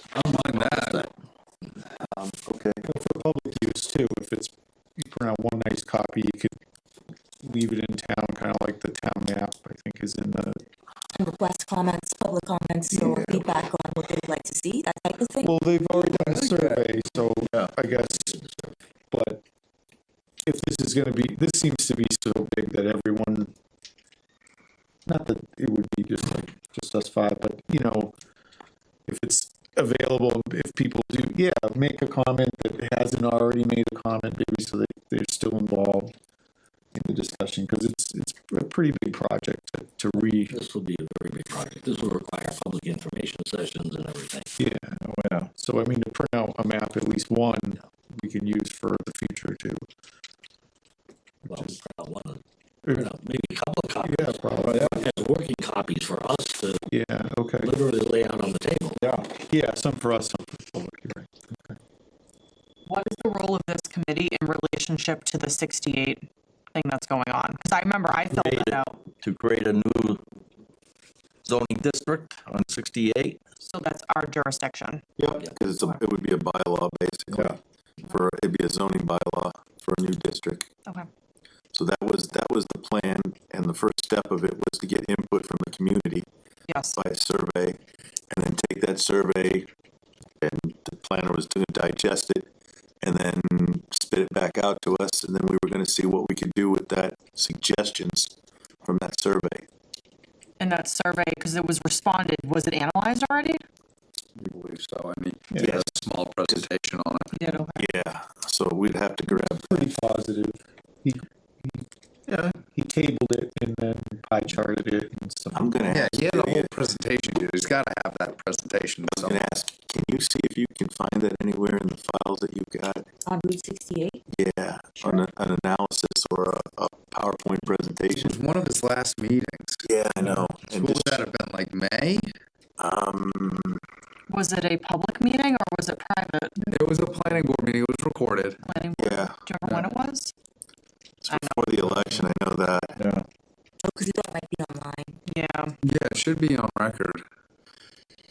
Oh my God. Okay, But for public use too, if it's, you print out one nice copy, you could leave it in town, kind of like the town map, I think is in the, and request comments, public comments, or feedback on what they'd like to see, that type of thing. well, they've already done a survey, so Yeah. I guess, but if this is gonna be, this seems to be so big that everyone, not that it would be just like, just us five, but you know, if it's available, if people do, yeah, make a comment that hasn't already made a comment, maybe so they, they're still involved in the discussion, because it's, it's a pretty big project to, to re, This will be a very big project. This will require public information sessions and everything. yeah. Yeah. So I mean, to print out a map, at least one, we can use for the future too. Well, print out one, of- print Yeah, out maybe a couple of copies. probably, As working copies for us to Oh, yeah, okay, literally lay out on the table. Yeah. yeah, some for us, some for the public, you're right. what is the role of this committee in relationship to the sixty-eight thing that's going on? Cause I remember I filled Create it. that out, To create a new zoning district on sixty-eight. so that's our jurisdiction. yeah, because it's a, it would be a bylaw basically, for, it'd be a zoning bylaw for a new district. Okay. So that was, that was the plan, and the first step of it was to get input from the community Yes, by a survey, and then take that survey, and the planner was gonna digest it, and then spit it back out to us, and then we were gonna see what we could do with that suggestions from that survey. and that survey, cause it was responded, was it analyzed already? So I mean, Yeah. did a small presentation on it. Yeah. Okay. Yeah, so we'd have to grab, Pretty positive, he, he, Yeah. he tabled it and then pie charted it and stuff. I'm gonna Yeah, ask, he had a whole presentation, dude. He's gotta have that presentation. I'm gonna ask, can you see if you can find that anywhere in the files that you've got? On Route sixty-eight, Yeah, on a- an analysis or a, a PowerPoint It was presentation. one of his last meetings. Yeah, I know. What And would just, that have been, like May? um, Was it a public meeting or was it private? It was a planning board meeting. It was recorded. planning board? yeah, Do you remember when it was? it's before the election, I know that. Yeah. because oh, you thought it might be online. Yeah. Yeah, it should be on record.